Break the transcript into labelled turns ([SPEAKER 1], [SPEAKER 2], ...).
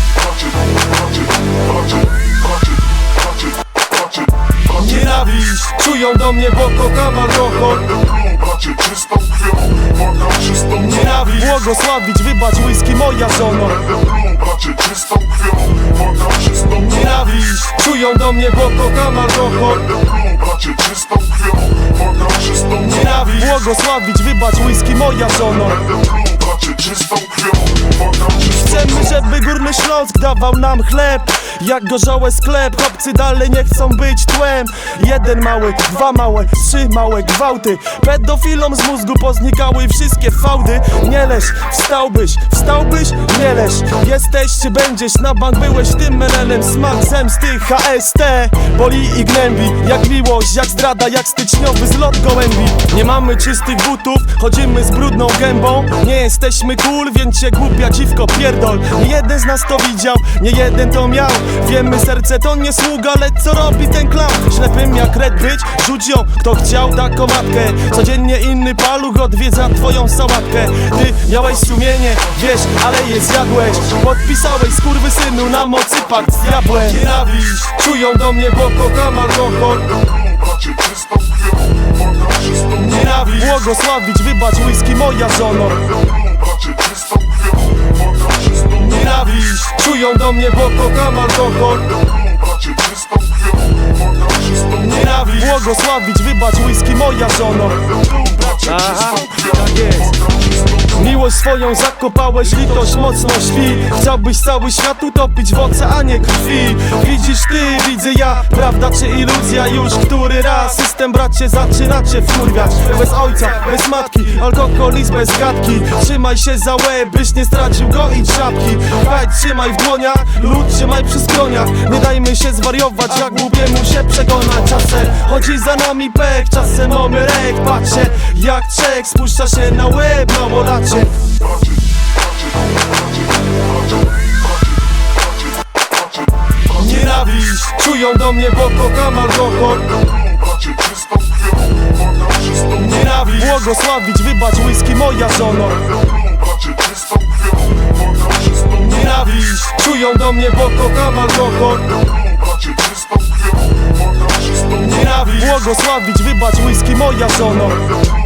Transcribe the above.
[SPEAKER 1] patrzeć, patrzeć, patrzeć,
[SPEAKER 2] Nienawiść czują do mnie, bo kocham alkohol.
[SPEAKER 1] Macie czystą krwią, wokal czystą
[SPEAKER 2] Nienawiść Błogosławić, wybacz whisky moja żono.
[SPEAKER 1] Bracie, czystą krwią Wodna czystą
[SPEAKER 2] Nienawiść, czują do mnie, bo kocham alkohol.
[SPEAKER 1] Bracie, czystą krwią Wodna czystą
[SPEAKER 2] Nienawiść, błogosławić, wybacz whisky, moja żono.
[SPEAKER 1] Będę pluł, bracie, czystą krwią Wodna czystą
[SPEAKER 2] Chcemy, żeby Górny Śląsk dawał nam chleb. Jak gorzołe sklep, chłopcy dalej nie chcą być tłem. Jeden mały, dwa małe, trzy małe gwałty. Pedofilom z mózgu poznikały wszystkie fałdy. Nie leż, wstałbyś, wstałbyś, nie leż Jesteś czy będziesz, na bank byłeś tym menelem Smak zemsty, HST, boli i gnębi. Jak miłość, jak zdrada, jak styczniowy zlot gołębi. Nie mamy czystych butów, chodzimy z brudną gębą. Nie jesteśmy cool, więc się głupia dziwko pierdol. Nie jeden z nas to widział, nie jeden to miał. Wiemy, serce to nie sługa, lecz co robi ten clown? Ślepym jak red być, rzuć ją, kto chciał taką matkę? Codziennie inny paluch odwiedza twoją sałatkę. Ty miałeś sumienie, wiesz, ale je zjadłeś Odpisałeś synu na mocy pakt z diabłem. Nienawiść, czują do mnie boko tam alkohol. Nienawiść, błogosławić, wybacz whisky moja żono. Nienawiść, czują do mnie boko tam alkohol. Nienawiść, błogosławić, wybacz whisky moja żono. Aha, tak jest. Miłość swoją zakopałeś, litość mocno śpi. Chciałbyś cały świat utopić w oceanie krwi. Widzisz ty, widzę ja, prawda czy iluzja? Już który raz system bracie zaczyna cię wkurwiać. Bez ojca, bez matki, alkoholizm bez gadki. Trzymaj się za łeb, byś nie stracił go i czapki. Haj, trzymaj w dłoniach, lud trzymaj przy skroniach. Nie dajmy się zwariować, jak głupiemu się przekonać Czasem chodzi za nami pech, czasem mamy rek. Patrzę jak trzech spuszcza się na łeb, no bo Nienawiść czują do mnie, bo kocham alkohol. Nienawiść Błogosławić, wybacz whisky moja żono. Nienawiść czują do mnie, bo kocham alkohol. Nienawiść Błogosławić, wybacz whisky moja żono.